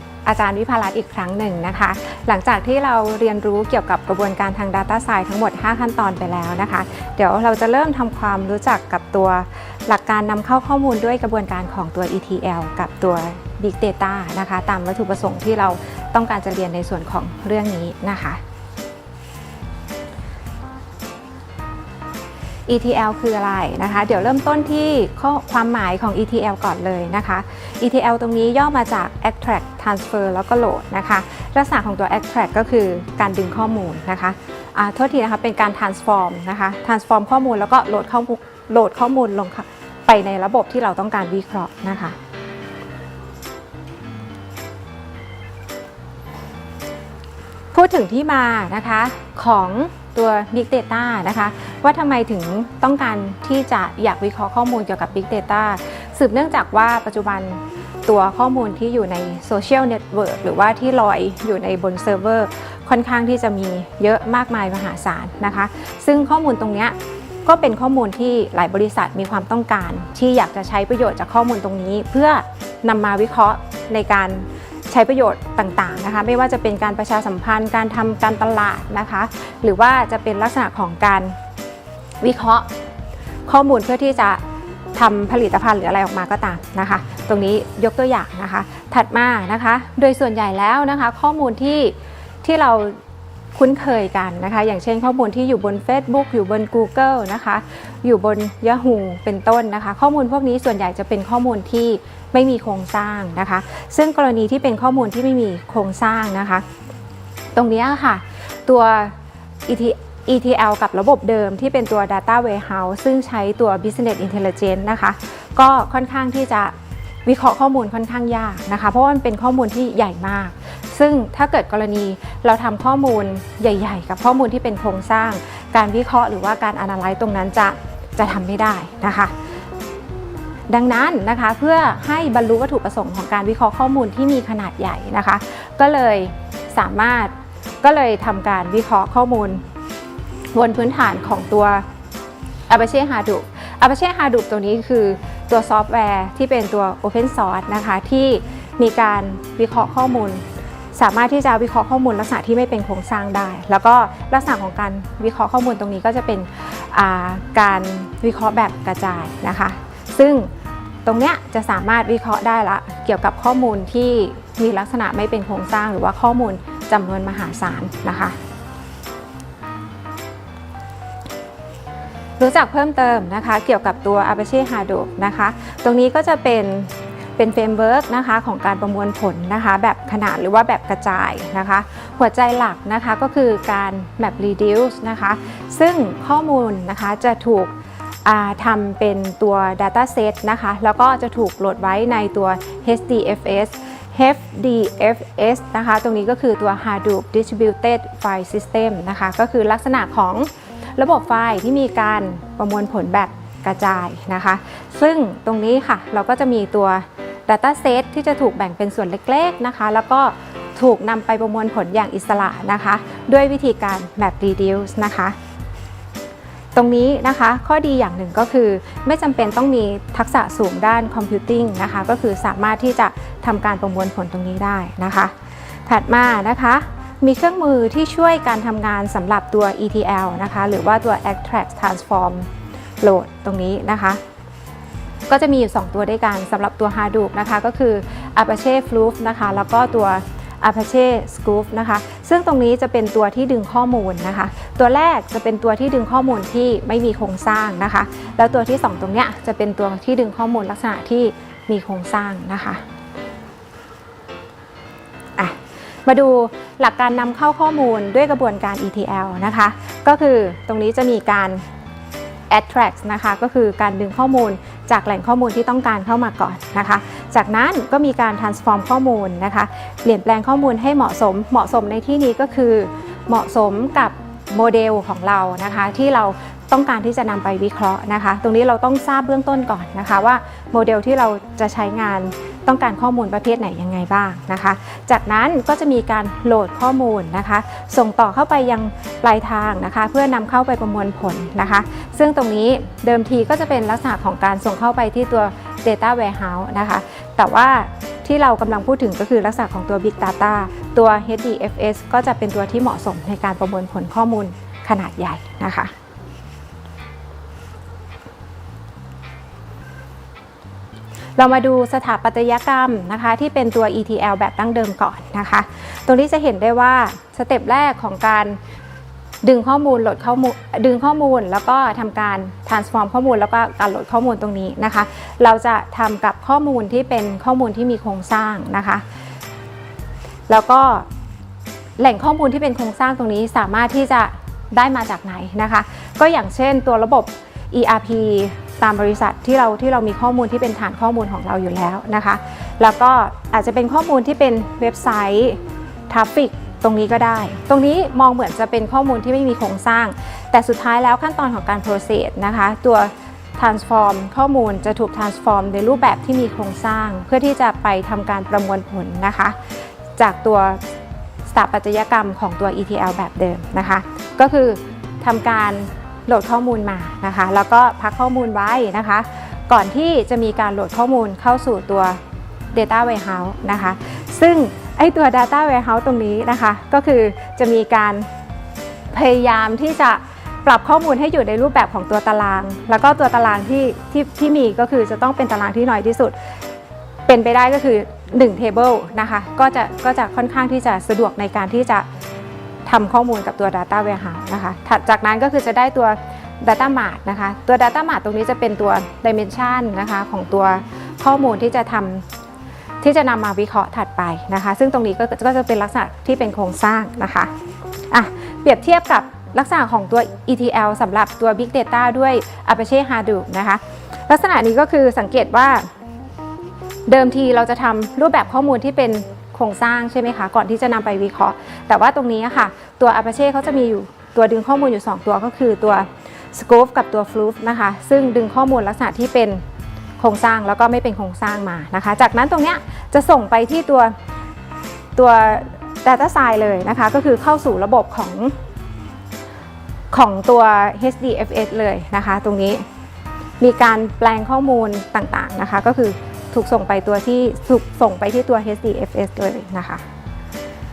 อาจารย์วิภารัตอีกครั้งหนึ่งนะคะ หลังจากที่เราเรียนรู้เกี่ยวกับกระบวนการทาง Data Science ทั้งหมด 5 ขั้นตอนไปแล้วนะคะ เดี๋ยวเราจะเริ่มทำความรู้จักกับตัวหลักการนำเข้าข้อมูลด้วยกระบวนการของตัว ETL กับตัว Big Data นะคะ ตามวัตถุประสงค์ที่เราต้องการจะเรียนในส่วนของเรื่องนี้นะคะ ETL คืออะไรนะคะ เดี๋ยวเริ่มต้นที่ข้อความหมายของ ETL ก่อนเลยนะคะ ETL ตรงนี้ย่อมาจาก extract transfer แล้วก็ load นะคะลักษณะของตัว extract ก็คือการดึงข้อมูลนะคะอ่าโทษทีนะคะเป็นการ transform นะคะ transform ข้อมูลแล้วก็โหลดข้อมูลโหลดข้อมูลลงไปในระบบที่เราต้องการวิเคราะห์นะคะ พูดถึงที่มานะคะของตัว Big Data นะคะว่าทำไมถึงต้องการที่จะอยากวิเคราะห์ข้อมูลเกี่ยวกับ Big Data สืบเนื่องจากว่าปัจจุบันตัวข้อมูลที่อยู่ในโซเชียลเน็ตเวิร์กหรือว่าที่ลอยอยู่ในบนเซิร์ฟเวอร์ค่อนข้างที่จะมีเยอะมากมายมหาศาลนะคะ ซึ่งข้อมูลตรงนี้ก็เป็นข้อมูลที่หลายบริษัทมีความต้องการ ที่อยากจะใช้ประโยชน์จากข้อมูลตรงนี้ เพื่อนำมาวิเคราะห์ในการ ใช้ประโยชน์ต่างๆนะคะ ไม่ว่าจะเป็นการประชาสัมพันธ์ การทำการตลาดนะคะ หรือว่าจะเป็นลักษณะของการวิเคราะห์ข้อมูลเพื่อที่จะทำผลิตภัณฑ์หรืออะไรออกมาก็ตามนะคะ ตรงนี้ยกตัวอย่างนะคะ ถัดมานะคะ โดยส่วนใหญ่แล้วนะคะ ข้อมูลที่ที่เรา คุ้นเคยกันนะคะ อย่างเช่นข้อมูลที่อยู่บน Facebook อยู่บน Google นะคะ อยู่บน Yahoo เป็นต้นนะคะ ข้อมูลพวกนี้ส่วนใหญ่จะเป็นข้อมูลที่ไม่มีโครงสร้างนะคะ ซึ่งกรณีที่เป็นข้อมูลที่ไม่มีโครงสร้างนะคะ ตรงนี้ค่ะ ตัว ETL กับระบบเดิมที่เป็นตัว Data Warehouse ซึ่งใช้ตัว Business Intelligence นะคะ ก็ค่อนข้างที่จะวิเคราะห์ข้อมูลค่อนข้างยากนะคะ เพราะว่ามันเป็นข้อมูลที่ใหญ่มาก ซึ่งถ้าเกิดกรณีเราทำข้อมูลใหญ่ ๆ กับข้อมูลที่เป็นโครงสร้าง การวิเคราะห์หรือว่าการ analyze ตรงนั้นจะจะทำไม่ได้นะคะดังนั้นนะคะเพื่อให้บรรลุวัตถุประสงค์ของการวิเคราะห์ข้อมูลที่มีขนาดใหญ่นะคะ ก็เลยสามารถก็เลยทำการวิเคราะห์ข้อมูลบนพื้นฐานของตัว Apache Hadoop Apache Hadoop ตัวนี้คือตัวซอฟต์แวร์ที่เป็นตัว Open Source นะคะที่มีการวิเคราะห์ข้อมูล สามารถที่จะวิเคราะห์ข้อมูลลักษณะที่ไม่เป็นโครงสร้างได้ แล้วก็ลักษณะของการวิเคราะห์ข้อมูลตรงนี้ก็จะเป็นาการวิเคราะห์แบบกระจายนะคะ ซึ่งตรงเนี้ยจะสามารถวิเคราะห์ได้ละเกี่ยวกับข้อมูลที่มีลักษณะไม่เป็นโครงสร้าง หรือว่าข้อมูลจำนวนมหาศาลนะคะ รู้จักเพิ่มเติมนะคะ เกี่ยวกับตัว Apache Hadoop นะคะ ตรงนี้ก็จะเป็น เป็นเฟรมเวิร์กนะคะของการประมวลผลนะคะ แบบขนาดหรือว่าแบบกระจายนะคะ หัวใจหลักนะคะก็คือการ map reduce นะคะ ซึ่งข้อมูลนะคะจะถูกทำเป็นตัว data set นะคะ แล้วก็จะถูกโหลดไว้ในตัว HDFS HDFS นะคะ ตรงนี้ก็คือตัว Hadoop Distributed File System นะคะ ก็คือลักษณะของระบบไฟล์ที่มีการประมวลผลแบบกระจายนะคะ ซึ่งตรงนี้ค่ะเราก็จะมีตัว Data Set ที่จะถูกแบ่งเป็นส่วนเล็กๆนะคะ แล้วก็ถูกนำไปประมวลผลอย่างอิสระนะคะ ด้วยวิธีการ Map Reduce นะคะ ตรงนี้นะคะข้อดีอย่างหนึ่งก็คือ ไม่จำเป็นต้องมีทักษะสูงด้านคอมพิวติ้งนะคะ ก็คือสามารถที่จะทำการประมวลผลตรงนี้ได้นะคะ ถัดมานะคะมีเครื่องมือที่ช่วยการทำงานสำหรับตัว ETL นะคะ หรือว่าตัว Extract Transform Load ตรงนี้นะคะ ก็จะมีอยู่ 2 ตัวด้วยกันสำหรับตัว Hadoop นะคะก็คือ Apache Floof นะคะแล้วก็ตัว Apache Scoop นะคะ ซึ่งตรงนี้จะเป็นตัวที่ดึงข้อมูลนะคะ ตัวแรกจะเป็นตัวที่ดึงข้อมูลที่ไม่มีโครงสร้างนะคะ แล้วตัวที่ 2 ตรงเนี้ยจะเป็นตัวที่ดึงข้อมูลลักษณะที่มีโครงสร้างนะคะอะมาดูหลักการนำเข้าข้อมูลด้วยกระบวนการ ETL นะคะ ก็คือตรงนี้จะมีการ attract นะคะ ก็คือการดึงข้อมูล จากแหล่งข้อมูลที่ต้องการเข้ามาก่อนนะคะ จากนั้นก็มีการ transform ข้อมูลนะคะ เปลี่ยนแปลงข้อมูลให้เหมาะสม เหมาะสมในที่นี้ก็คือ เหมาะสมกับโมเดลของเรานะคะ ที่เราต้องการที่จะนำไปวิเคราะห์นะคะ ตรงนี้เราต้องทราบเบื้องต้นก่อนนะคะว่าโมเดลที่เราจะใช้งาน ต้องการข้อมูลประเภทไหนยังไงบ้างนะคะ จากนั้นก็จะมีการโหลดข้อมูลนะคะ ส่งต่อเข้าไปยังปลายทางนะคะ เพื่อนำเข้าไปประมวลผลนะคะ ซึ่งตรงนี้เดิมทีก็จะเป็นลักษณะของการส่งเข้าไปที่ตัว Data Warehouse นะคะ แต่ว่าที่เรากำลังพูดถึงก็คือลักษณะของตัว Big Data ตัว HDFS ก็จะเป็นตัวที่เหมาะสมในการประมวลผลข้อมูลขนาดใหญ่นะคะ เรามาดูสถาปัตยกรรมนะคะ ที่เป็นตัว ETL แบบดั้งเดิมก่อนนะคะ ตรงนี้จะเห็นได้ว่าสเต็ปแรกของการดึงข้อมูลโหลดข้อมูลดึงข้อมูลแล้วก็ทำการ transform ข้อมูลแล้วก็การโหลดข้อมูลตรงนี้นะคะ เราจะทำกับข้อมูลที่เป็นข้อมูลที่มีโครงสร้างนะคะ แล้วก็แหล่งข้อมูลที่เป็นโครงสร้างตรงนี้สามารถที่จะได้มาจากไหนนะคะ ก็อย่างเช่นตัวระบบ ERP ตามบริษัทที่เราที่เรามีข้อมูลที่เป็นฐานข้อมูลของเราอยู่แล้วนะคะ แล้วก็อาจจะเป็นข้อมูลที่เป็นเว็บไซต์ทราฟฟิกตรงนี้ก็ได้ ตรงนี้มองเหมือนจะเป็นข้อมูลที่ไม่มีโครงสร้าง แต่สุดท้ายแล้วขั้นตอนของการ process นะคะ ตัว transform ข้อมูลจะถูก transform ในรูปแบบที่มีโครงสร้าง เพื่อที่จะไปทำการประมวลผลนะคะ จากตัวสถาปัตยกรรมของตัว ETL แบบเดิมนะคะ ก็คือทำการ โหลดข้อมูลมานะคะ แล้วก็พักข้อมูลไว้นะคะ ก่อนที่จะมีการโหลดข้อมูลเข้าสู่ตัว Data Warehouse นะคะ ซึ่งไอตัว Data Warehouse ตรงนี้นะคะ ก็คือจะมีการพยายามที่จะปรับข้อมูลให้อยู่ในรูปแบบของตัวตาราง แล้วก็ตัวตารางที่ที่ที่มีก็คือจะต้องเป็นตารางที่น้อยที่สุด เป็นไปได้ก็คือ1 table นะคะ ก็จะก็จะค่อนข้างที่จะสะดวกในการที่จะ ทำข้อมูลกับตัว Data Warehouse นะคะ ถัดจากนั้นก็คือจะได้ตัว Data Mart นะคะ ตัว Data Mart ตรงนี้จะเป็นตัว Dimension นะคะของตัวข้อมูลที่จะทำที่จะนำมาวิเคราะห์ถัดไปนะคะ ซึ่งตรงนี้ก็ก็จะเป็นลักษณะที่เป็นโครงสร้างนะคะอะเปรียบเทียบกับลักษณะของตัว ETL สำหรับตัว Big Data ด้วย Apache Hadoop นะคะ ลักษณะนี้ก็คือสังเกตว่าเดิมทีเราจะทำรูปแบบข้อมูลที่เป็น โครงสร้างใช่ไหมคะก่อนที่จะนำไปวิเคราะห์ แต่ว่าตรงนี้ค่ะ ตัว Apache เขาจะมีอยู่ตัวดึงข้อมูลอยู่ 2 ตัวก็คือตัว Scope กับตัว Fluke นะคะ ซึ่งดึงข้อมูลลักษณะที่เป็นโครงสร้างแล้วก็ไม่เป็นโครงสร้างมานะคะ จากนั้นตรงนี้จะส่งไปที่ตัวตัว Data s i z e เลยนะคะ ก็คือเข้าสู่ระบบของของตัว HDFS เลยนะคะ ตรงนี้มีการแปลงข้อมูลต่างๆนะคะ ก็คือ ถูกส่งไปตัวที่ถูกส่งไปที่ตัว HDFS เลยนะคะ